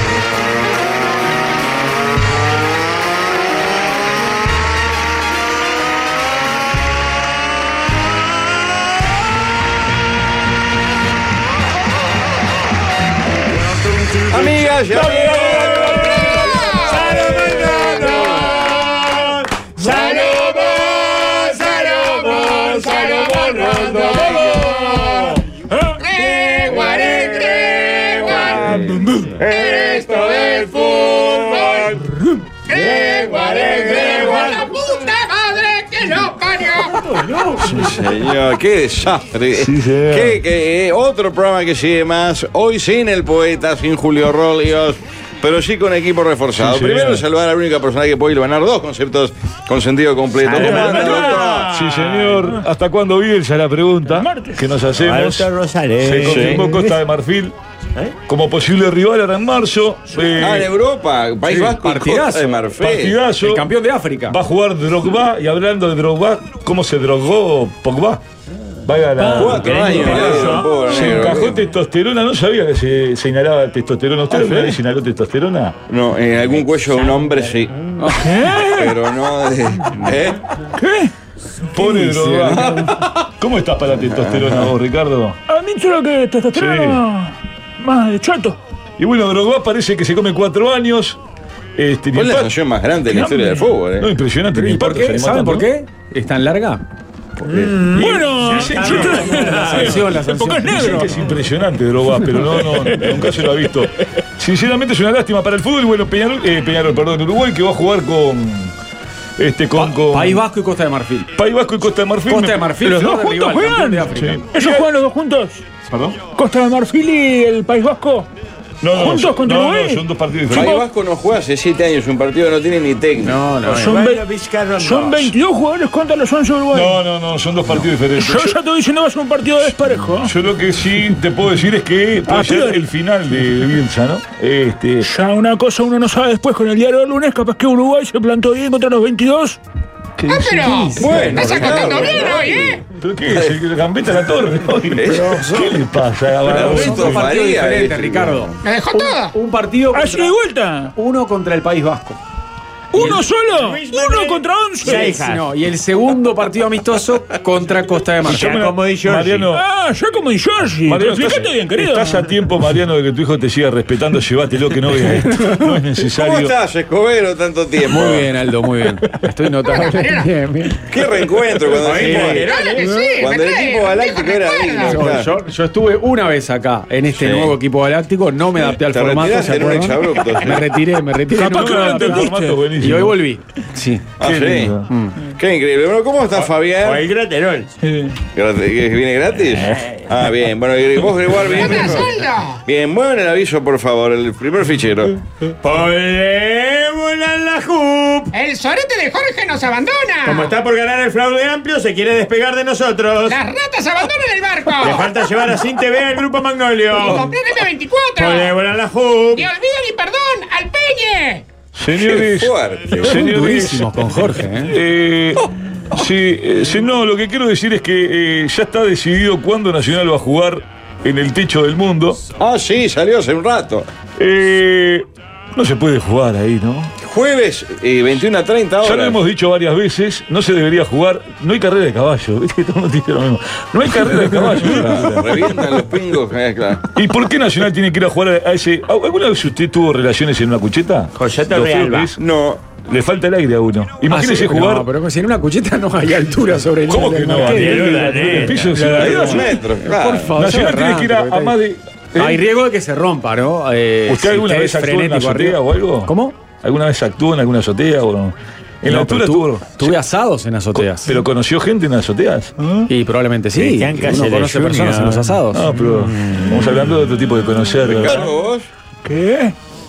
Amigas, ya Esto del fútbol. la puta madre que lo parió! Señor, qué desastre. Sí, señor. Qué- qué- eh, otro programa que sigue más. Hoy sin el poeta, sin Julio Rollios, pero sí con equipo reforzado. Sí, señor. Primero saludar a la única persona que puede iluminar dos conceptos con sentido completo. Salud, ¿Cómo anda, hermano. doctor? Sí, señor. ¿Hasta cuándo Bielsa? La pregunta martes. que nos hacemos. Alberto Se Rosalén. confirmó Costa de Marfil ¿Eh? como posible rival ahora en marzo. Eh, Ah, en Europa, País Sí, Vasco, y eh, partidazo. Costa de Marfil. partidazo. El campeón de África. Va a jugar Drogba. Y hablando de Drogba, ¿cómo se drogó Pogba? Vaya la. Cuatro Ah, años, querido, negro, pobre Se negro. encajó testosterona, no sabía que se, se inhalaba testosterona. ¿Usted alguna vez inhaló testosterona? No, en algún cuello de un hombre sí. Pero no de. ¿Eh? Pobre droga. ¿Cómo estás para la testosterona vos, Ricardo? A mí solo que testosterona. Más de chato. Y bueno, Drogba parece que se come cuatro años. Este, ni Fue la empate- sanción más grande de la historia del fútbol, No, ¿eh? impresionante. ni ¿Y por impacto se qué? animó ¿Saben tanto. por qué? ¿Es tan larga? Bueno, La sanción, la sanción. porque es Ah, negro. Dicen que es impresionante Drogba, pero no, no, nunca se lo ha visto. Sinceramente es una lástima para el fútbol. Y bueno, Peñarol, eh, Peñarol, perdón, Uruguay que va a jugar con. Este, con, con País Vasco y Costa de Marfil. País Vasco y Costa de Marfil. Costa Me- de Marfil, los flor dos de juntos rival, juegan. campeón de Sí. África. ¿Ellos juegan los dos juntos? ¿Perdón? ¿Costa de Marfil y el País Vasco? No, no, ¿Juntos son- contra no, Uruguay? no, son dos partidos País diferentes. Vasco no juega hace 7 años un partido que no tiene ni técnico. No, no. Son, ve- son 22 jugadores contra los 11 de Uruguay. No, no, no, son dos partidos diferentes. Yo ya te voy diciendo que va a ser un partido desparejo. ¿eh? Yo lo que sí te puedo decir es que puede Ah, ser tío. el final de Bielsa, ¿no? Este, Ya una cosa uno no sabe después con el diario del lunes, capaz que Uruguay se plantó bien contra los 22. ¡Ah, pero! Bueno, ¡Estás contando Ricardo, bien hoy, eh! ¿Pero qué es? ¿El gambeta la torre? hoy? ¿Qué le pasa? Pero Son Beto dos partidos Faría, diferentes, eh. Ricardo. ¡Me dejó toda! Un partido. Así contra- de vuelta. Uno contra el País Vasco. Uno solo. Uno contra 11. No, y el segundo partido amistoso contra Costa de Marfil. como Mariano, Ah, ya como en Georgie. Mariano, Fíjate bien, querido. estás a tiempo, Mariano, de que tu hijo te siga respetando. Llévatelo, que no vea esto. No es ¿Cómo necesario. Ah, estás, Escobero, tanto tiempo? Muy bien, Aldo, muy bien. Estoy notando. Bien, bien. Qué reencuentro cuando el equipo, ¡Claro que sí! cuando el me trae, equipo galáctico me era recuerda. digno. Yo, claro. yo- yo estuve una vez acá, en este Sí. nuevo equipo galáctico, no me adapté al Te formato. retiraste ¿se en un acuerdan? exabrupto, sí. Me retiré, me retiré. Capaz que me no lo adapté. El formato es buenísimo. Y hoy volví. Sí. Ah, Qué sí. lindo. Qué increíble. Bueno, ¿cómo estás, Fabián? Gratis- ¿Viene gratis? Ah, bien. Bueno, y vos, Gregoire, bien. ¡Hola, sueldo! Bien, mueven el aviso, por favor, el primer fichero. Polémola en la JUP. ¡El sorete de Jorge nos abandona! Como está por ganar el fraude amplio, se quiere despegar de nosotros. ¡Las ratas abandonan el Le barco! falta llevar a Sin TV al grupo ¡Y Magnolio. comprar M24! Polémola en la JUP. ¡Y olvido ni perdón al Peñe! Qué Señores, fuerte. señores, Durísimos con Jorge, ¿eh? Eh, sí, eh, sí, no, lo que quiero decir es que eh, ya está decidido cuándo Nacional va a jugar en el techo del mundo. Ah, sí, salió hace un rato. Eh, no se puede jugar ahí, ¿no? Jueves eh, 21 a 30 horas. Ya lo hemos dicho varias veces, no se debería jugar, no hay carrera de caballo, ¿viste? Todo el mundo dice lo mismo. No hay carrera de caballo. Revientan los pingos. eh, claro. ¿Y por qué Nacional tiene que ir a jugar a ese... ¿Alguna vez usted tuvo relaciones en una cucheta? Joyeta Lo feo Realba. que es, No, Le falta el aire a uno. Imagínese Ah, sí, jugar... No, pero si en una cucheta no hay altura sobre el ¿Cómo que no? ¿Qué? Daniel, El piso se- dos metros. Claro. Por favor. Nacional arranca, tiene que ir a, a más de... ¿eh? Hay riesgo de que se rompa, ¿no? Eh, ¿Usted si alguna usted vez es actuó en una frenético azotea arriba. o algo? ¿Cómo? ¿Alguna vez actuó en alguna azotea? O... En la No, altura pero tu- estuvo. Tuve asados en azoteas. Ah, ¿Pero conoció gente en azoteas? y probablemente sí. Cristian Uno Cáceres conoce personas Jr. en los asados. No, pero mm. vamos hablando de otro tipo de conocer. Ricardo, vos ¿Qué?